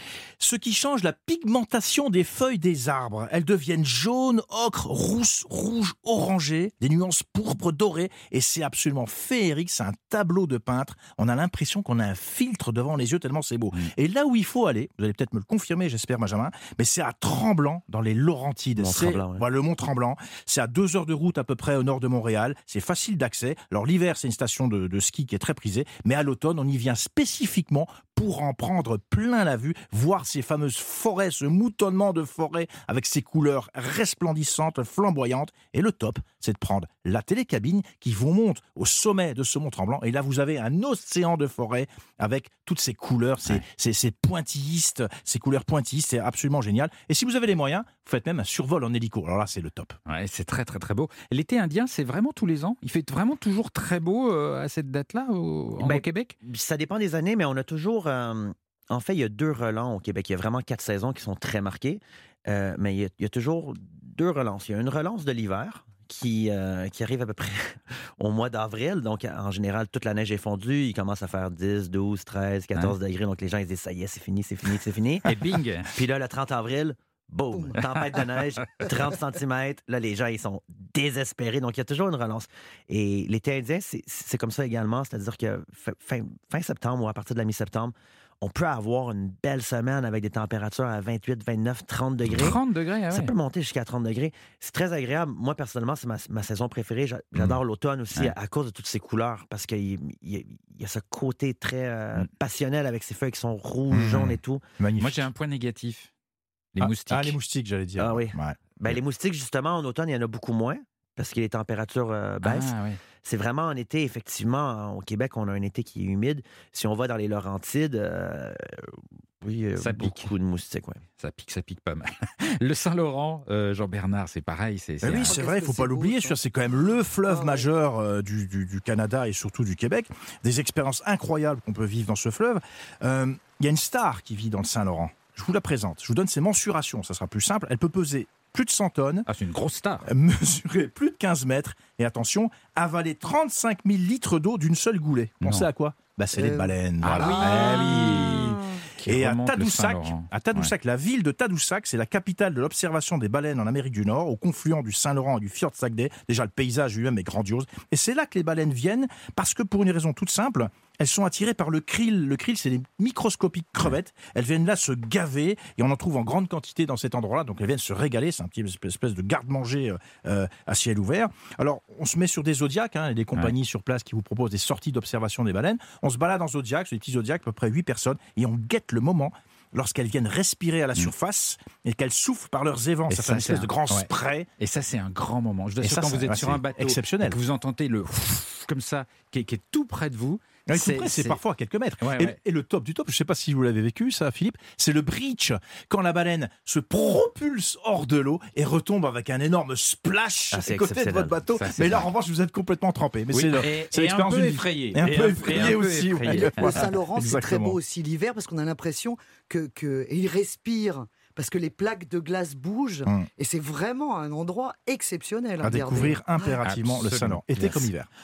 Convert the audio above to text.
ce qui change la pigmentation des feuilles des arbres. Elles deviennent jaunes, ocre, rousses, rouges, orangées, des nuances pourpres, dorées, et c'est absolument féerique. C'est un tableau de peintre. On a l'impression qu'on a un filtre devant les yeux tellement c'est beau. Et là où il faut aller, vous allez peut-être me le confirmer, j'espère, Benjamin, mais c'est à Tremblant, dans les Laurentides. C'est- ouais. le Mont Tremblant. C'est à deux heures de route à peu près au nord de Montréal. C'est facile d'accès. Alors l'hiver, c'est une station de, de ski qui est très prisée, mais à l'automne, on y vient spécifiquement pour en prendre plein la vue, voir ces fameuses forêts, ce moutonnement de forêts avec ses couleurs resplendissantes, flamboyantes. Et le top, c'est de prendre la télécabine qui vous monte au sommet de ce Mont Tremblant. Et là, vous avez un océan de forêts avec toutes ces couleurs, ces, ces, ces pointillistes, ces couleurs pointillistes. C'est absolument génial. Et si vous avez les moyens, vous faites même un survol en hélico. Alors là, c'est le top. Ouais, c'est très très très beau. L'été indien, c'est vraiment tous les ans? Il fait vraiment toujours très beau euh, à cette date-là au, Ben, au Québec? Ça dépend des années, mais on a toujours. euh, en fait, il y a deux relents au Québec. Il y a vraiment quatre saisons qui sont très marquées, euh, mais il y, a, il y a toujours deux relances. Il y a une relance de l'hiver qui, euh, qui arrive à peu près au mois d'avril. Donc, en général, toute la neige est fondue. Il commence à faire 10, 12, 13, 14 degrés. Donc, les gens, ils disent, ça y est, c'est fini, c'est fini, c'est fini. Et bing Puis là, le 30 avril, boum, tempête de neige, 30 cm. Là, les gens, ils sont désespérés. Donc, il y a toujours une relance. Et l'été indien, c'est- c'est comme ça également. C'est-à-dire que fin, fin- fin septembre ou à partir de la mi-septembre, on peut avoir une belle semaine avec des températures à 28, 29, 30 degrés. 30 degrés, ah Ça peut monter jusqu'à 30 degrés. C'est très agréable. Moi, personnellement, c'est ma, ma saison préférée. J'a- J'adore l'automne aussi Mm. Ouais. à, à cause de toutes ces couleurs parce qu'il y, il y a- ce côté très euh, Mm. passionnel avec ces feuilles qui sont rouges, Mm. jaunes et tout. Magnifique. Moi, j'ai un point négatif. Les Ah, moustiques. Ah, les moustiques, j'allais dire. Ah oui. Ouais. Ben, les moustiques, justement, en automne, il y en a beaucoup moins parce que les températures euh, baissent. Ah, ouais. C'est vraiment en été, effectivement, au Québec, on a un été qui est humide. Si on va dans les Laurentides, euh, oui, euh, Ça pique. beaucoup de moustiques. Ouais. Ça pique, ça pique pas mal. Le Saint-Laurent, euh, Jean-Bernard, c'est pareil. C'est, c'est oui, c'est qu'est-ce vrai, il que faut pas l'oublier. C'est quand même le fleuve Ah majeur euh, du, du- du Canada et surtout du Québec. Des expériences incroyables qu'on peut vivre dans ce fleuve. Euh, Il y a une star qui vit dans le Saint-Laurent. Je vous la présente. Je vous donne ses mensurations. Ça sera plus simple. Elle peut peser plus de 100 tonnes, Ah, c'est une grosse star. mesurer plus de 15 mètres et attention, avaler 35 000 litres d'eau d'une seule goulée. Pensez Non. à quoi? Bah, C'est les Euh, baleines. ah voilà. oui. Eh oui. Et à Tadoussac, à Tadoussac, la ville de Tadoussac, c'est la capitale de l'observation des baleines en Amérique du Nord, au confluent du Saint-Laurent et du Fjord Saguenay. Déjà, le paysage lui-même est grandiose. Et c'est là que les baleines viennent, parce que pour une raison toute simple, elles sont attirées par le krill. Le krill, c'est des microscopiques crevettes. Elles viennent là se gaver, et on en trouve en grande quantité dans cet endroit-là. Donc elles viennent se régaler. C'est un petit espèce de garde-manger euh, euh, à ciel ouvert. Alors, on se met sur des zodiacs, hein, des compagnies sur place qui vous proposent des sorties d'observation des baleines. On se balade en zodiac, sur des petits zodiacs, à peu près 8 personnes, et on guette le moment lorsqu'elles viennent respirer à la surface et qu'elles soufflent par leurs évents. Mm. Ça ça, fait une espèce un- de grand ouais. spray. Et ça, c'est un grand moment. Je dois Et dire, ça, quand vous êtes sur un bateau exceptionnel. et que vous entendez le comme ça, qui est, qui est tout près de vous. Près, c'est parfois à quelques mètres. Ouais, et, ouais. et le top du top, je ne sais pas si vous l'avez vécu, ça, Philippe, c'est le breach. Quand la baleine se propulse hors de l'eau et retombe avec un énorme splash Ah, à côté de votre bateau. Ça, Mais là, en revanche, vous êtes complètement trempé. Mais Oui, c'est un l'expérience peu d'une vie. effrayé. Et un peu un- effrayé et un peu aussi. effrayé. ouais. Le Saint-Laurent, c'est très beau aussi l'hiver parce qu'on a l'impression que, que et il respire parce que les plaques de glace bougent Hum. et c'est vraiment un endroit exceptionnel à, À regarder. découvrir impérativement le. Saint-Laurent, été comme hiver.